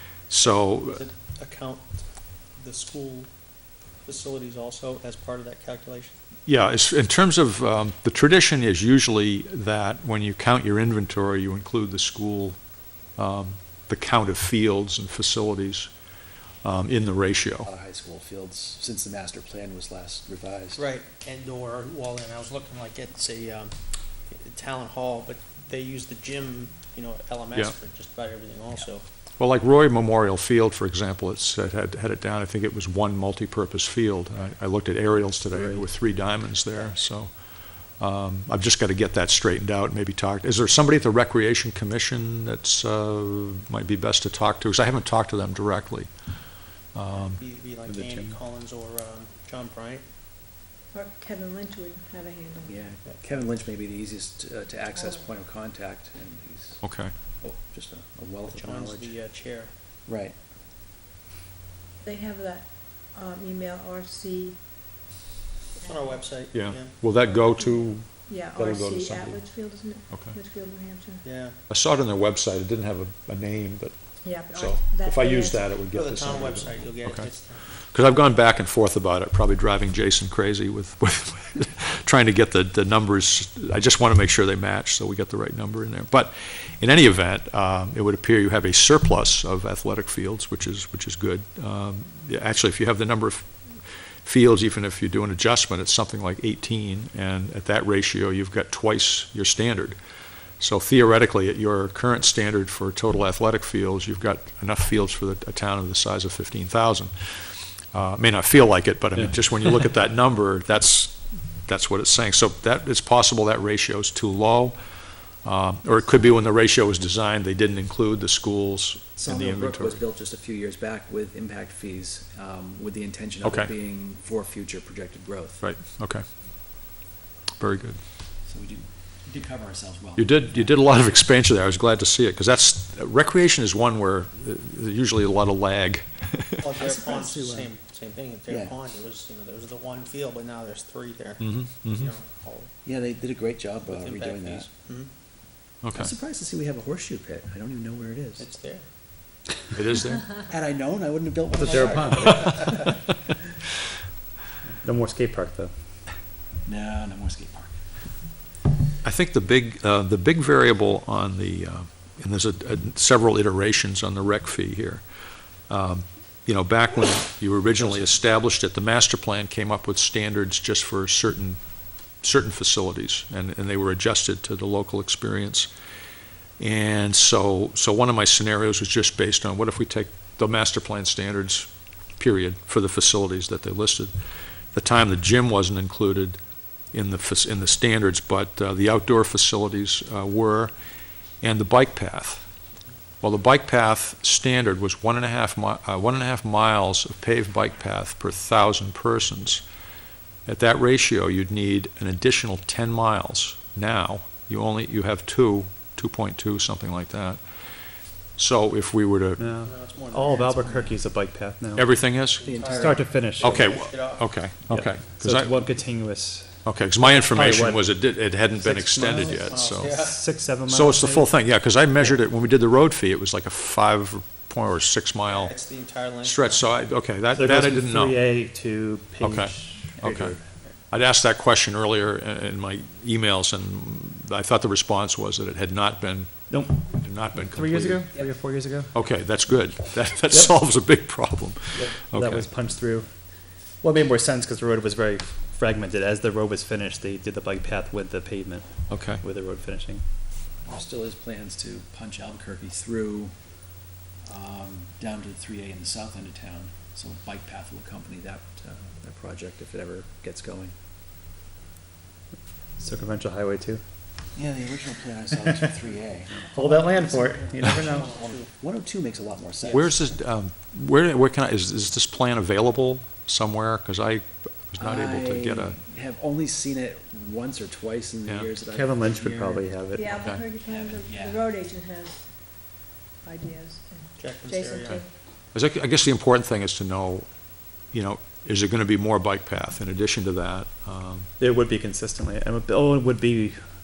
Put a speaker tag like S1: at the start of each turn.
S1: So,
S2: account the school facilities also as part of that calculation?
S1: yeah, it's, in terms of, um, the tradition is usually that when you count your inventory, you include the school, um, the count of fields and facilities, um, in the ratio.
S3: lot of high school fields since the master plan was last revised.
S2: Right, and or, well, and I was looking like it's a, um, town hall, but they use the gym, you know,
S1: Yeah.
S2: LMS for just about everything also.
S1: Well, like Roy Memorial Field, for example, it's, it had, had it down, I think it was one multipurpose field. And I, I looked at aerials today, there were three diamonds there, so, um, I've just gotta get that straightened out, and maybe talk, is there somebody at the Recreation Commission that's, uh, might be best to talk to? Because I haven't talked to them directly. Um,
S2: Be, be like
S3: For the
S2: Andy
S3: gym.
S2: Collins or, um, John Bryant.
S4: Or Kevin Lynch would have a handle.
S3: Yeah, Kevin Lynch may be the easiest uh, to access point of contact, and he's
S1: okay,
S3: oh, just a- a wealth of
S2: John's
S3: knowledge.
S2: the uh, chair.
S3: Right.
S4: They have that, um, email RC.
S2: It's on our website.
S1: yeah. Will that go to,
S4: Yeah,
S1: That'll go to
S4: RC at
S1: somebody.
S4: Litchfield, isn't it?
S1: Okay.
S4: Litchfield, New Hampshire.
S2: Yeah,
S1: I saw it on their website, it didn't have a, a name, but,
S4: Yeah. but
S1: so,
S4: that-
S1: if I
S4: that
S1: use
S4: is-
S1: that, it would
S2: go
S1: get
S2: to the
S1: this.
S2: town
S1: under-
S2: website, you'll get it.
S1: Okay.
S2: It's-
S1: Because I've gone back and forth about it, probably driving Jason crazy with, with trying to get the, the numbers. I just want to make sure they match, so we get the right number in there. But in any event, um, it would appear you have a surplus of athletic fields, which is, which is good. Um, yeah, Actually, if you have the number of fields, even if you do an adjustment, it's something like 18, and at that ratio, you've got twice your standard. So theoretically, at your current standard for total athletic fields, you've got enough fields for the, a town of the size of 15,000. Uh, it may not feel like it, but I mean, just when you look at that number, that's, that's what it's saying. So that, it's possible that ratio is too low, um, or it could be when the ratio was designed, they didn't include the schools in the
S3: Sawmill Brook
S1: inventory.
S3: was built just a few years back with impact fees, um, with the intention of
S1: Okay.
S3: it being for future projected growth.
S1: Right, okay. Very good.
S3: So we did, we did cover ourselves well.
S1: You did, you did a lot of expansion there, I was glad to see it, because that's, recreation is one where uh, there's usually a lot of lag.
S2: Well, their
S3: surprised
S2: pond's the
S3: you, uh,
S2: same, same thing. At their
S3: yeah.
S2: pond, it was, you know, there was the one field, but now there's three there.
S1: Mhm,
S2: You
S1: mhm.
S2: know, all
S3: Yeah, they did a great job uh,
S2: with impact
S3: redoing that.
S2: fees. Mhm.
S1: Okay,
S3: I'm surprised to see we have a horseshoe pit. I don't even know where it is.
S2: It's there.
S1: it is there?
S3: Had I known, I wouldn't have built one.
S5: But they're
S3: myself.
S5: a No more skate park, though.
S3: No, no more skate park.
S1: I think the big, uh, the big variable on the, uh, and there's a- a- several iterations on the rec fee here. Um, You know, back when you originally established it, the master plan came up with standards just for certain, certain facilities, and, and they were adjusted to the local experience. And so, so one of my scenarios was just based on, what if we take the master plan standards, period, for the facilities that they listed? At The time the gym wasn't included, in the, fac- in the standards, but uh, the outdoor facilities uh, were, and the bike path. Well, the bike path standard was one and a half mi, uh, one and a half miles of paved bike path per thousand persons. At that ratio, you'd need an additional ten miles. Now, you only, you have two, two point two, something like that. So if we were to,
S5: No.
S2: No, it's more than
S5: All of
S2: that.
S5: Albuquerque is a bike path now.
S1: everything is?
S3: The entire-
S5: Start to finish.
S1: Okay,
S2: Finish it off.
S1: okay,
S5: Yeah.
S1: okay.
S5: So it's
S1: Because
S5: one continuous,
S1: my information
S5: what,
S1: was it did, it hadn't been
S5: six
S1: extended
S5: miles?
S1: yet, so.
S2: Yeah.
S5: six, seven miles.
S1: So it's the
S5: maybe?
S1: full thing, yeah, because I measured it, when we did the road fee, it was like a five point or six mile
S2: It's the entire length.
S1: stretch, so I, okay, that,
S5: So it
S1: that
S5: goes
S1: I
S5: from
S1: didn't know.
S5: 3A to
S1: Okay,
S5: page.
S1: okay. I'd asked that question earlier i- in my emails, and I thought the response was that it had not been,
S5: Nope,
S1: had not been completed.
S5: three years ago, three or four years ago?
S1: Okay, that's good, that, that
S5: Yep.
S1: solves a big problem.
S5: That
S1: Okay.
S5: was punched through. Well, it made more sense because the road was very fragmented. As the road was finished, they did the bike path with the pavement,
S1: Okay,
S5: with the road finishing.
S3: There still is plans to punch Albuquerque through, um, down to three A in the south end of town. So a bike path will accompany that, uh, that project if it ever gets going.
S5: Circumferential highway too.
S3: Yeah, the original plan I saw was for three A.
S5: Hold that land for it, you never know.
S3: One oh two makes a lot more sense.
S1: where's this, um, where, where can I, is, is this plan available somewhere? Because I was not able to get a,
S3: I have only seen it once or twice in the
S1: Yeah.
S3: years that I've.
S5: Kevin Lynch
S3: been
S5: would
S3: here.
S5: probably have it.
S4: The Albuquerque plan, the,
S3: Yeah.
S4: the road agent has ideas,
S2: Check
S4: and
S2: this
S4: Jason
S2: area.
S4: too.
S1: Is that- I guess the important thing is to know, you know, is there going to be more bike path in addition to that? Um,
S5: It would be consistently, and it would- oh, it would be,